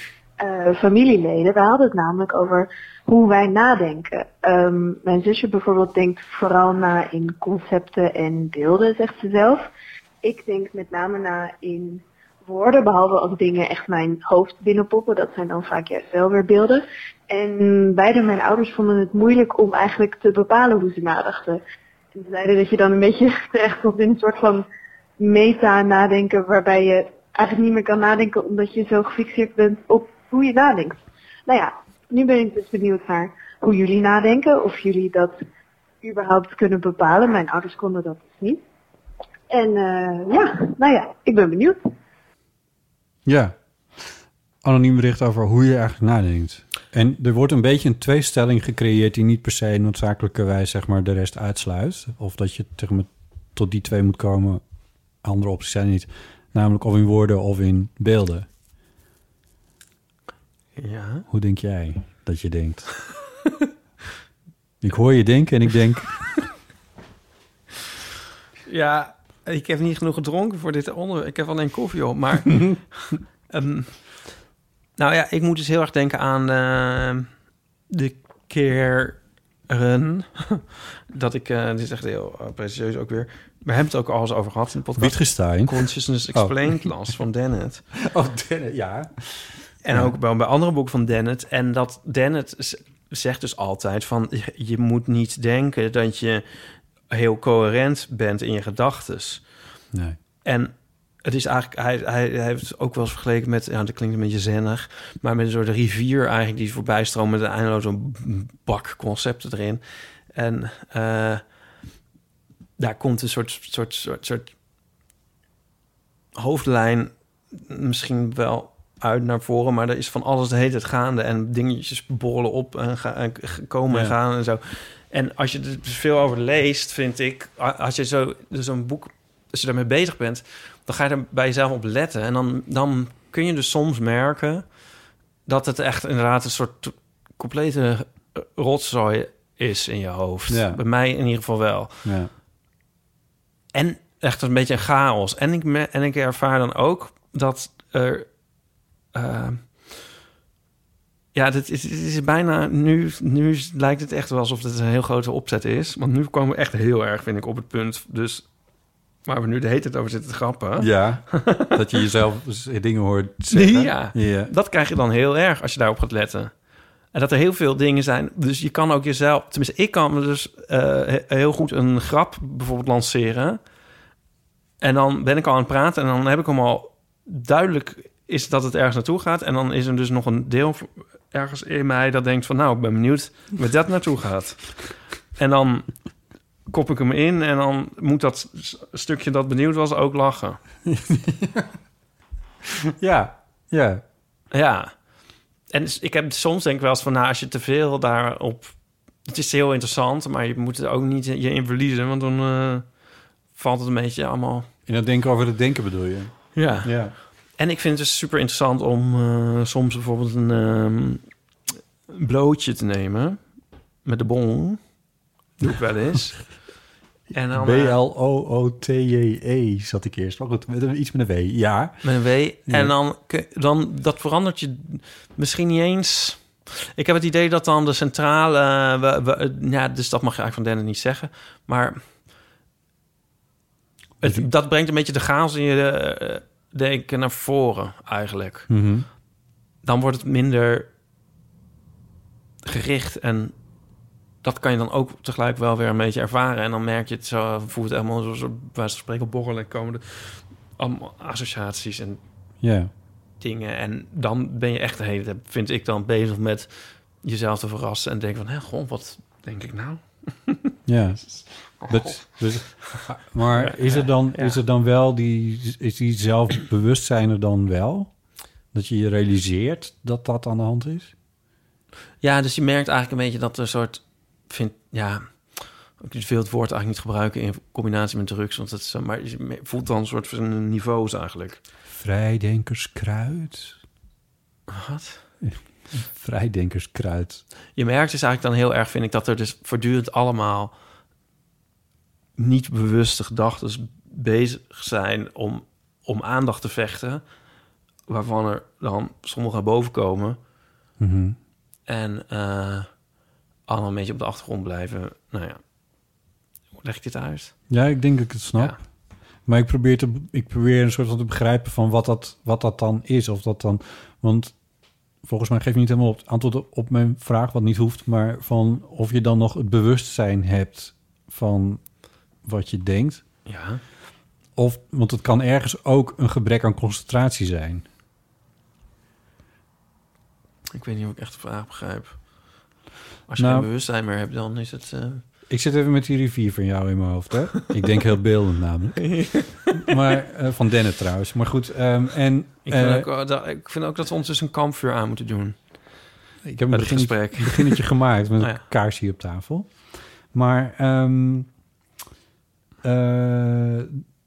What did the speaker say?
eh, familieleden. We hadden het namelijk over hoe wij nadenken. Ehm, mijn zusje bijvoorbeeld denkt vooral na in concepten en beelden, zegt ze zelf. Ik denk met name na in woorden, behalve als dingen echt mijn hoofd binnenpoppen. Dat zijn dan vaak juist wel weer beelden. En beide mijn ouders vonden het moeilijk om eigenlijk te bepalen hoe ze nadachten. En ze zeiden dat je dan een beetje terecht komt in een soort van meta-nadenken waarbij je eigenlijk niet meer kan nadenken omdat je zo gefixeerd bent op hoe je nadenkt. Nou ja, nu ben ik dus benieuwd naar hoe jullie nadenken, of jullie dat überhaupt kunnen bepalen. Mijn ouders konden dat dus niet. En eh, ja, nou ja, ik ben benieuwd. Ja. Anoniem bericht over hoe je eigenlijk nadenkt. En er wordt een beetje een tweestelling gecreëerd die niet per se noodzakelijkerwijs zeg maar, de rest uitsluit. Of dat je zeg maar, tot die twee moet komen. Andere opties zijn er niet. Namelijk of in woorden of in beelden. Ja. Hoe denk jij dat je denkt? ik hoor je denken en ik denk... Ja. Ik heb niet genoeg gedronken voor dit onderwerp. Ik heb alleen koffie op, maar... ehm, nou ja, ik moet dus heel erg denken aan ehm, de keren... dat ik... eh, dit is echt heel eh, pretentieus ook weer. We hebben het ook al eens over gehad in de podcast. Wittgenstein. Consciousness Explained las van Dennett. Oh, ja. En ook bij, bij andere boeken van Dennett. En dat Dennett z- zegt dus altijd van... je- je moet niet denken dat je heel coherent bent in je gedachtes. Nee. En het is eigenlijk... Hij, hij, hij heeft het ook wel eens vergeleken met... Ja, dat klinkt een beetje zennig. Maar met een soort rivier eigenlijk die voorbij stroomt... met een eindeloze bak concepten erin. En eh, daar komt een soort, soort, soort, soort hoofdlijn misschien wel uit naar voren, maar er is van alles de hele tijd gaande en dingetjes borrelen op en, ga- en g- komen en Ja. gaan en zo. En als je er dus veel over leest, vind ik, a- als je zo zo'n boek, als je daarmee bezig bent, dan ga je er bij jezelf op letten en dan, dan kun je dus soms merken dat het echt inderdaad een soort complete eh, rotzooi is in je hoofd. Ja. Bij mij in ieder geval wel. Ja. En echt een beetje een chaos. En ik, me- en ik ervaar dan ook dat er. eh, ja, dit is, dit is bijna. Nu, nu lijkt het echt wel alsof dit een heel grote opzet is. Want nu komen we echt heel erg, vind ik, op het punt. Dus waar we nu de hele tijd over zitten te grappen. ja. dat je jezelf dingen hoort zeggen. Ja. ja. Dat krijg je dan heel erg als je daarop gaat letten. En dat er heel veel dingen zijn. Dus je kan ook jezelf. Tenminste, ik kan me dus eh, he- heel goed een grap bijvoorbeeld lanceren. En dan ben ik al aan het praten en dan heb ik hem al duidelijk is dat het ergens naartoe gaat. En dan is er dus nog een deel v- ergens in mij dat denkt van nou, ik ben benieuwd waar dat naartoe gaat. En dan kop ik hem in en dan moet dat s- stukje dat benieuwd was ook lachen. ja, ja. Ja. En s- ik heb soms denk ik wel eens van, nou, als je te veel daarop... Het is heel interessant, maar je moet er ook niet je in verliezen, want dan eh, valt het een beetje allemaal... In dat denken over het denken bedoel je? Ja. Ja. En ik vind het dus super interessant om eh, soms bijvoorbeeld een ehm, een blootje te nemen met de bong. Doe ik wel eens. en dan, eh, B-L-O-O-T-J-E E zat ik eerst. Maar goed, met een- iets met een W. Ja. Met een W. Ja. En dan, kun- dan dat verandert je misschien niet eens. Ik heb het idee dat dan de centrale. eh, we- we- eh, ja, dus dat mag je eigenlijk van Dennen niet zeggen. Maar het, dat brengt een beetje de chaos in je eh, denken naar voren, eigenlijk. Mhm. Dan wordt het minder gericht en dat kan je dan ook tegelijk wel weer een beetje ervaren. En dan merk je het zo, voelt het helemaal zoals bij wijze van spreken borrelen komen er allemaal associaties en Ja. dingen. En dan ben je echt de hele tijd, vind ik dan, bezig met jezelf te verrassen en denken van, hé, goh, wat denk ik nou? Ja. Dat- dus- maar is er, dan, is er dan wel die, is die zelfbewustzijn er dan wel? Dat je je realiseert dat dat aan de hand is? Ja, dus je merkt eigenlijk een beetje dat er een soort... Vind, ja, ik wil het woord eigenlijk niet gebruiken in combinatie met drugs. Want het is, eh, maar je me- voelt dan een soort van niveaus eigenlijk. Vrijdenkerskruid. Wat? Vrijdenkerskruid. Je merkt dus eigenlijk dan heel erg, vind ik, dat er dus voortdurend allemaal... niet bewuste gedachten bezig zijn om, om aandacht te vechten... waarvan er dan sommige naar boven komen... Mhm. En eh allemaal een beetje op de achtergrond blijven. Nou ja, hoe leg ik dit uit? Ja, ik denk dat ik het snap. Maar ik probeer, te, ik probeer een soort van te begrijpen van wat dat, wat dat dan is. Of dat dan. Want volgens mij geef je niet helemaal op, antwoord op, op mijn vraag, wat niet hoeft, maar van of je dan nog het bewustzijn hebt van wat je denkt. Ja. Of, want het kan ergens ook een gebrek aan concentratie zijn. Ik weet niet of ik echt de vraag begrijp. Als je Nou- geen bewustzijn meer hebt, dan is het... eh, Ik zit even met die rivier van jou in mijn hoofd, hè? Ik denk heel beeldend namelijk. Maar, eh, van Dennet trouwens. Maar goed, ehm, en... ik, eh, vind ook, wel dat, ik vind ook dat we ondertussen een kampvuur aan moeten doen. Ik heb een Met het beginnetje, gesprek. een beginnetje gemaakt met Oh ja. een kaars hier op tafel. Maar ehm, eh,